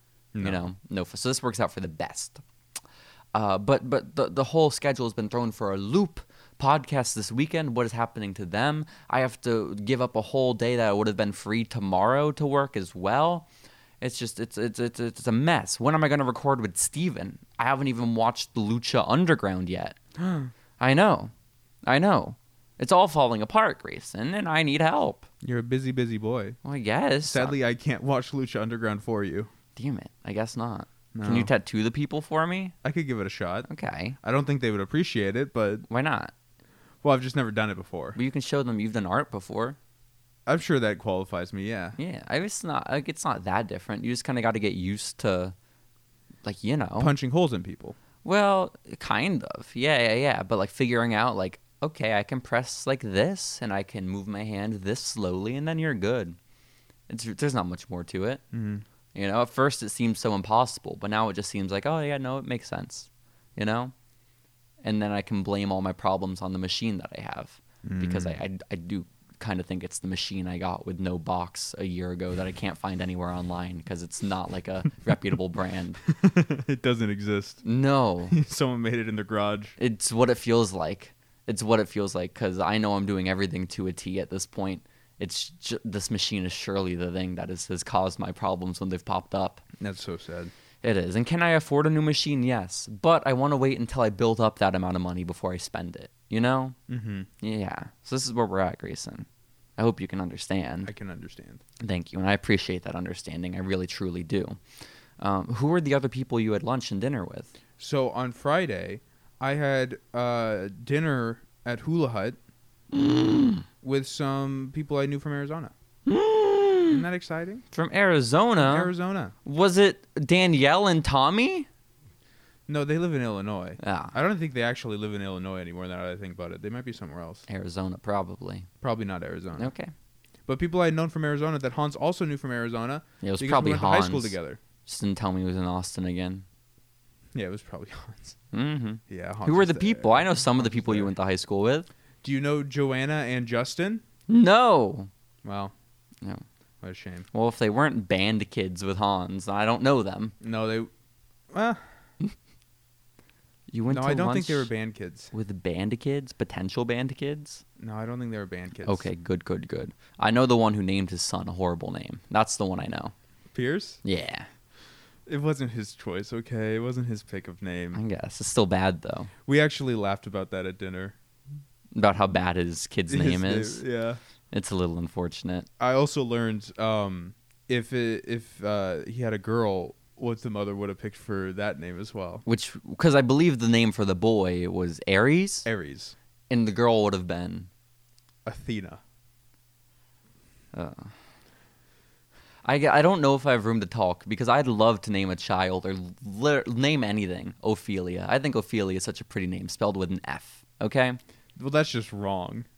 No. You know, no. Fun. So this works out for the best. Uh, but but the the whole schedule has been thrown for a loop. Podcast this weekend. What is happening to them? I have to give up a whole day that I would have been free tomorrow to work as well. It's just it's it's it's it's a mess. When am I going to record with Steven? I haven't even watched the Lucha Underground yet. I know, I know. It's all falling apart, Grayson, and I need help. You're a busy, busy boy. Well, I guess. Oh, Sadly, I can't watch Lucha Underground for you. damn it. I guess not. No. Can you tattoo the people for me? I could give it a shot. Okay. I don't think they would appreciate it, but Why not? well, I've just never done it before. Well, you can show them you've done art before. I'm sure that qualifies me. Yeah. Yeah, I it's not like it's not that different. You just kind of got to get used to, like you know. Punching holes in people. Well, kind of. Yeah, yeah, yeah. But like figuring out, like, okay, I can press like this, and I can move my hand this slowly, and then you're good. It's there's not much more to it. Mhm. You know, at first it seemed so impossible, but now it just seems like, oh yeah, no, it makes sense. You know, and then I can blame all my problems on the machine that I have because I I, I do kind of think it's the machine I got with no box a year ago that I can't find anywhere online because it's not like a reputable brand. it doesn't exist. No, Someone made it in their garage. it's what it feels like. It's what it feels like because I know I'm doing everything to a T at this point. It's ju- this machine is surely the thing that is, has caused my problems when they've popped up. That's so sad. It is. And can I afford a new machine? Yes. But I want to wait until I build up that amount of money before I spend it. You know? Mm-hmm. Yeah. So this is where we're at, Grayson. I hope you can understand. I can understand. Thank you. And I appreciate that understanding. I really, truly do. Um, who were the other people you had lunch and dinner with? So on Friday, I had uh, dinner at Hula Hut with some people I knew from Arizona. Isn't that exciting? From Arizona. Arizona. Was it Danielle and Tommy? No, they live in Illinois. Ah. I don't think they actually live in Illinois anymore. Now that I think about it, they might be somewhere else. Arizona, probably. Probably not Arizona. Okay. But people I had known from Arizona that Hans also knew from Arizona. Yeah, it was because probably we went To high school Hans. together. Just didn't tell me he was in Austin again. Yeah, it was probably Hans. hmm Yeah. Hans Who were was the there. people? I know some of the Hans was people you there. went to high school with. Do you know Joanna and Justin? No. Well, No. what a shame. Well, if they weren't band kids with Hans, I don't know them. No, they. Well, You went no, to I don't think they were lunch band kids. with band kids, potential band kids. No, I don't think they were band kids. Okay, good, good, good. I know the one who named his son a horrible name. That's the one I know. Pierce? Yeah, It wasn't his choice, okay? It wasn't his pick of I name. guess it's still bad though. We actually laughed about that at dinner. About how bad his kid's name is. Yeah. It's a little unfortunate. I also learned um, if it, if uh, he had a girl, what the mother would have picked for that name as well. Which, because I believe the name for the boy was Aries, Aries, and the girl would have been. Athena. I, g- I don't know if I have room to talk because I'd love to name a child or li- name anything Ophelia. I think Ophelia is such a pretty name, spelled with an F. Okay? Well, that's just wrong.